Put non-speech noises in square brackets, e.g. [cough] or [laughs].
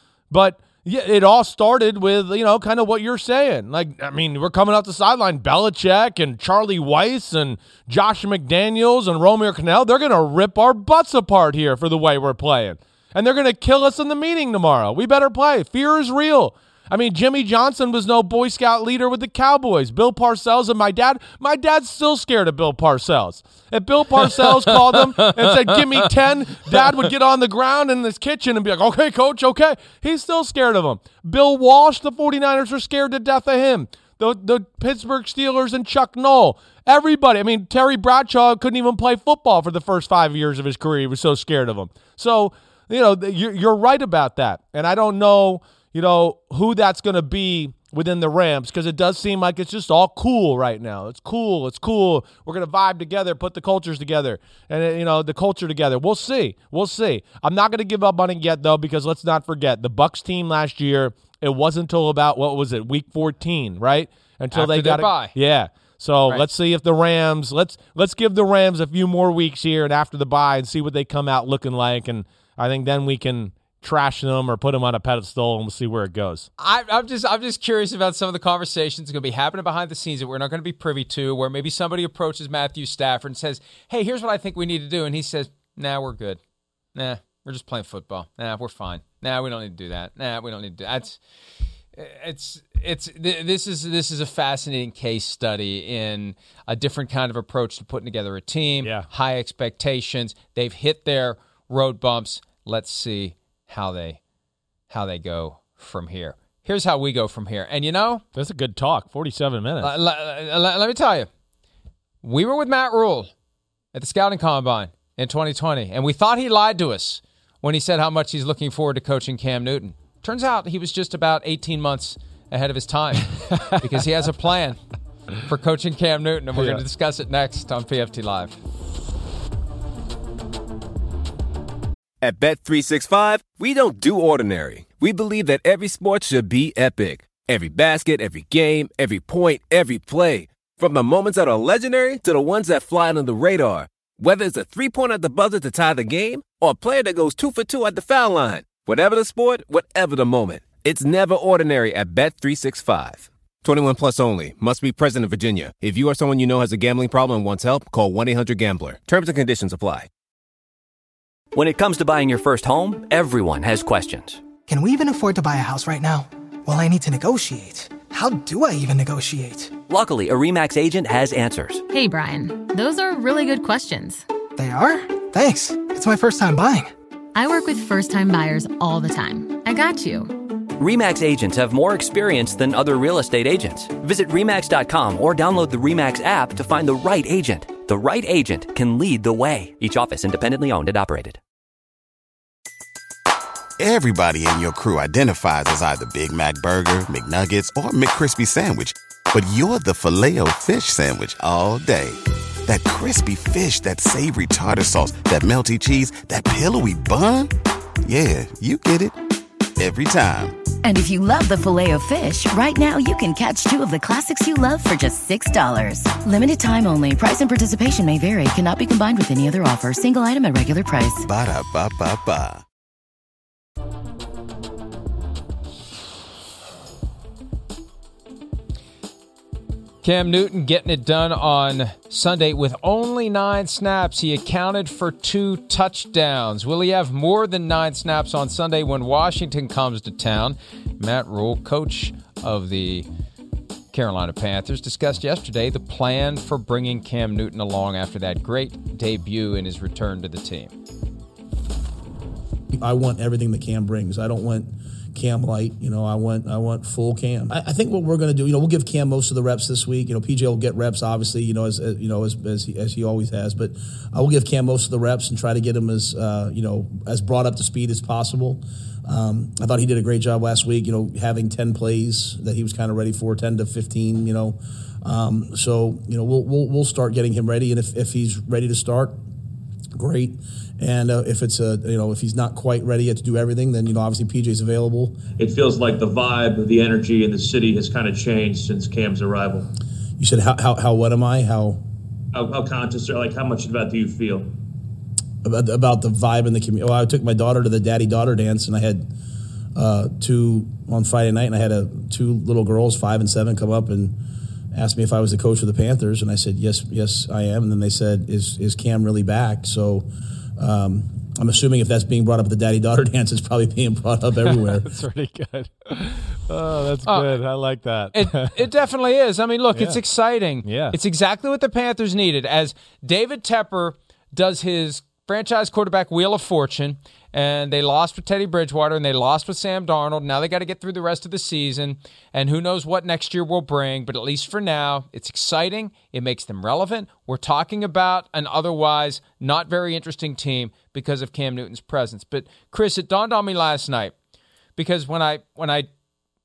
But yeah, it all started with, you know, kind of what you're saying. Like, I mean, we're coming out the sideline, Belichick and Charlie Weis and Josh McDaniels and Romeo Crennel. They're going to rip our butts apart here for the way we're playing. And they're going to kill us in the meeting tomorrow. We better play. Fear is real. I mean, Jimmy Johnson was no Boy Scout leader with the Cowboys. Bill Parcells and my dad, my dad's still scared of Bill Parcells. If Bill Parcells [laughs] called him and said, Give me 10, dad would get on the ground in his kitchen and be like, Okay, coach, okay. He's still scared of him. Bill Walsh, the 49ers are scared to death of him. The, the Pittsburgh Steelers and Chuck Noll. Everybody. I mean, Terry Bradshaw couldn't even play football for the first five years of his career. He was so scared of him. So, you know, you're, you're right about that. And I don't know, you know, who that's going to be within the Rams because it does seem like it's just all cool right now. It's cool. It's cool. We're going to vibe together, put the cultures together, and, uh, you know, the culture together. We'll see. We'll see. I'm not going to give up on it yet, though, because let's not forget the Bucs team last year, it wasn't until about, what was it, week 14, right? Until After they got bye. Yeah. So Right. let's see if the Rams let's let's give the Rams a few more weeks here and after the bye and see what they come out looking like, and I think then we can trash them or put them on a pedestal and we'll see where it goes. I, I'm just I'm just curious about some of the conversations that are going to be happening behind the scenes that we're not going to be privy to. Where maybe somebody approaches Matthew Stafford and says, "Hey, here's what I think we need to do," and he says, "Nah, we're good. Nah, we're just playing football. Nah, we're fine. Nah, we don't need to do that. Nah, we don't need to do that's." It's it's th- this is this is a fascinating case study in a different kind of approach to putting together a team. Yeah. High expectations. They've hit their road bumps. Let's see how they how they go from here. Here's how we go from here. And you know, That's a good talk. 47 minutes. uh, le- le- let me tell you, we were with Matt Rhule at the scouting combine in 2020, and we thought he lied to us when he said how much he's looking forward to coaching Cam Newton. Turns out he was just about 18 months ahead of his time because he has a plan for coaching Cam Newton, and we're going [laughs] to discuss it next on PFT Live. At Bet365, we don't do ordinary. We believe that every sport should be epic. Every basket, every game, every point, every play. From the moments that are legendary to the ones that fly under the radar. Whether it's a three pointer at the buzzer to tie the game or a player that goes two for two at the foul line. Whatever the sport, whatever the moment. It's never ordinary at Bet365. 21 plus only. Must be present in Virginia. If you or someone you know has a gambling problem and wants help, call 1 800 Gambler. Terms and conditions apply. When it comes to buying your first home, everyone has questions. Can we even afford to buy a house right now? Well, I need to negotiate. How do I even negotiate? Luckily, a REMAX agent has answers. Hey, Brian, those are really good questions. They are? Thanks. It's my first time buying. I work with first time buyers all the time. I got you. REMAX agents have more experience than other real estate agents. Visit REMAX.com or download the REMAX app to find the right agent. The right agent can lead the way. Each office independently owned and operated. Everybody in your crew identifies as either Big Mac Burger, McNuggets, or McCrispy Sandwich. But you're the filet fish Sandwich all day. That crispy fish, that savory tartar sauce, that melty cheese, that pillowy bun. Yeah, you get it every time. And if you love the filet of fish, right now you can catch two of the classics you love for just $6. Limited time only. Price and participation may vary. Cannot be combined with any other offer. Single item at regular price. Ba da ba ba ba. Cam Newton getting it done on Sunday with only nine snaps. He accounted for two touchdowns. Will he have more than nine snaps on Sunday when Washington comes to town? Matt Rhule, coach of the Carolina Panthers, discussed yesterday the plan for bringing Cam Newton along after that great debut in his return to the team. I want everything that Cam brings. I don't want Cam light. You know, I want I want full Cam. I, I think what we're going to do, you know, we'll give Cam most of the reps this week. You know, PJ will get reps, obviously. You know, as, as you know as as he, as he, always has. But I will give Cam most of the reps and try to get him as uh, you know as brought up to speed as possible. Um, I thought he did a great job last week. You know, having ten plays that he was kind of ready for, ten to fifteen. You know, um, so you know we'll, we'll we'll start getting him ready, and if if he's ready to start, great. And uh, if it's a you know if he's not quite ready yet to do everything, then you know obviously PJ's available. It feels like the vibe, the energy in the city has kind of changed since Cam's arrival. You said how how, how what am I how how, how conscious or like how much of that do you feel about, about the vibe in the community? Well, I took my daughter to the daddy daughter dance, and I had uh, two on Friday night, and I had a two little girls, five and seven, come up and asked me if I was the coach of the Panthers, and I said yes, yes, I am. And then they said, "Is is Cam really back?" So um, I'm assuming if that's being brought up at the daddy daughter [laughs] dance, it's probably being brought up everywhere. [laughs] that's pretty good. Oh, that's uh, good. I like that. it, it [laughs] definitely is. I mean, look, yeah. it's exciting. Yeah. It's exactly what the Panthers needed. As David Tepper does his franchise quarterback wheel of fortune, and they lost with Teddy Bridgewater and they lost with Sam Darnold. Now they got to get through the rest of the season, and who knows what next year will bring. But at least for now, it's exciting. It makes them relevant. We're talking about an otherwise not very interesting team because of Cam Newton's presence. But Chris, it dawned on me last night because when I when I